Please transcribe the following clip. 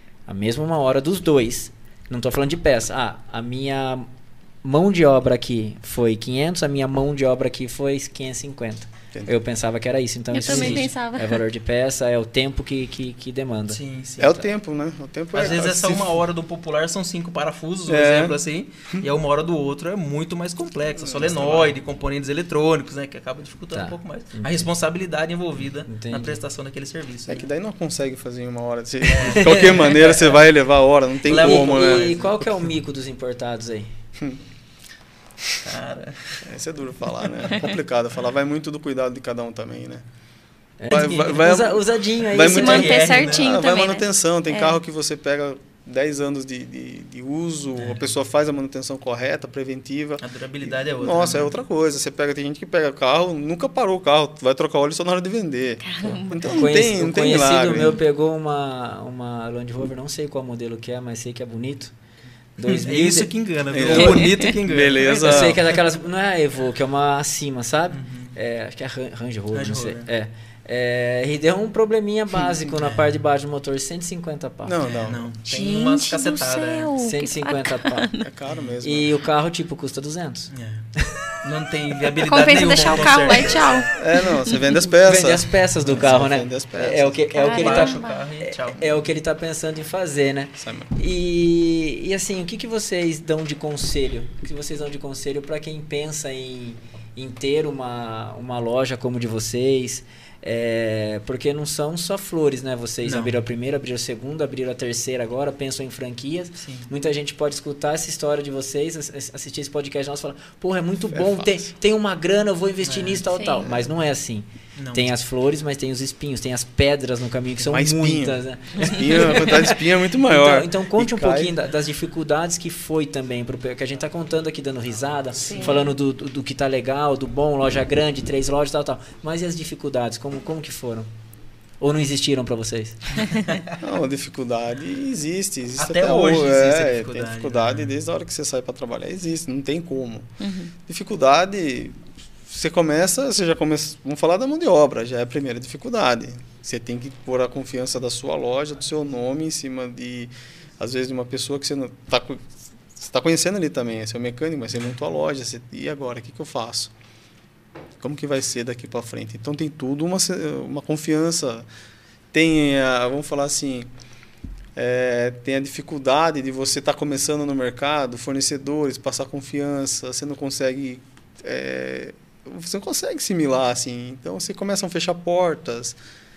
a mesma uma hora dos dois. Não tô falando de peça. Ah, a minha mão de obra aqui foi 500, a minha mão de obra aqui foi 550. Entendi. Eu pensava que era isso, então Eu isso também existe. pensava. É valor de peça, é o tempo que, que, que demanda. Sim, sim. É o tempo, né? O tempo Tá. Às é, vezes essa se- uma hora do popular são cinco parafusos, um É. exemplo assim, e a uma hora do outro é muito mais complexa, solenoide, componentes eletrônicos, né, que acaba dificultando Tá. um pouco mais. Entendi. A responsabilidade envolvida na Entendi. prestação daquele serviço. É né? que daí não consegue fazer em uma hora. Se- de qualquer maneira, você vai levar a hora, não tem Leva um como, pouco né? E qual que é o mico dos importados aí? Cara, É, Isso é duro falar, né? É complicado falar. Vai muito do cuidado de cada um também, né? É. Vai- vai- vai- Usa- usadinho aí. vai se É, Se muito- mantém. manter né? certinho Ah, vai também, né? manutenção. Tem É. carro que você pega 10 anos de, de, de uso, É. a pessoa faz a manutenção correta, preventiva. a durabilidade é outra. Nossa, né? é outra coisa. Você pega, tem gente que pega carro, nunca parou o carro, vai trocar óleo só na hora de vender. Então não Conheci- tem, não um tem conhecido milagre. meu pegou uma, uma Land Rover, não sei qual modelo que é, mas sei que é bonito. É 2000 isso que engana, viu? É. É bonito que engana. Beleza. Eu sei que é daquelas. Não é a Evo, que é uma acima, sabe? É, acho que é Ran- Range Rover, Uhum. Range não sei. Rover. É. É, e deu um probleminha básico na parte de baixo do motor, 150 pau. Não, É, não, Não, tem Gente umas do cacetadas. é. céu, que 150 pau. É caro mesmo. E o carro, tipo, custa 200. É. Não tem viabilidade Compensa nenhuma. deixar o um carro lá e conserto. tchau. É, não, você vende as peças. Vende as peças do carro, né? vende as peças. É, é o que, é o que ele tá, Baixa o carro e tchau. é o que ele tá pensando em fazer, né? Sai, é, mano. E, e assim, o que, que vocês dão de conselho? O que vocês dão de conselho para quem pensa em, em ter uma, uma loja como de vocês? É, porque não são só flores, né? Vocês Não. abriram a primeira, abriram a segunda, abriram a terceira agora, pensam em franquias. Sim. Muita gente pode escutar essa história de vocês, ass- ass- assistir esse podcast nosso e falar, porra, é muito É bom, tem, fácil. tem uma grana, eu vou investir É. nisso, tal, Sim. tal. Mas não é assim. Não. Tem as flores, mas tem os espinhos, tem as pedras no caminho, que são mais espinho. muitas, né? Espinha, a quantidade de espinha é muito maior. Então, então conte E um cai. pouquinho da- das dificuldades que foi também, pro, pe- que a gente tá contando aqui, dando risada, falando do, do, do que tá legal, do bom, loja grande, três lojas, tal, tal. Mas e as dificuldades, como, como que foram? Ou não existiram para vocês? Não, a É dificuldade existe. existe Até hoje existe a é, dificuldade, Tem dificuldade né? desde a hora que você sai para trabalhar, existe, não tem como. Uhum. Dificuldade, você começa, você já começa. Vamos falar da mão de obra, já é a primeira dificuldade. Você tem que pôr a confiança da sua loja, do seu nome em cima de, às vezes, de uma pessoa que você não está você tá conhecendo ali também, é seu mecânico, mas você não tua loja. Você, e agora, o que, que eu faço? Como que vai ser daqui para frente? Então tem tudo uma, se- uma confiança. Tem, a, vamos falar assim, é, tem a dificuldade de você estar começando no mercado, fornecedores, passar confiança, você não consegue. é, você não consegue similar, assim. Então você começam a fechar portas.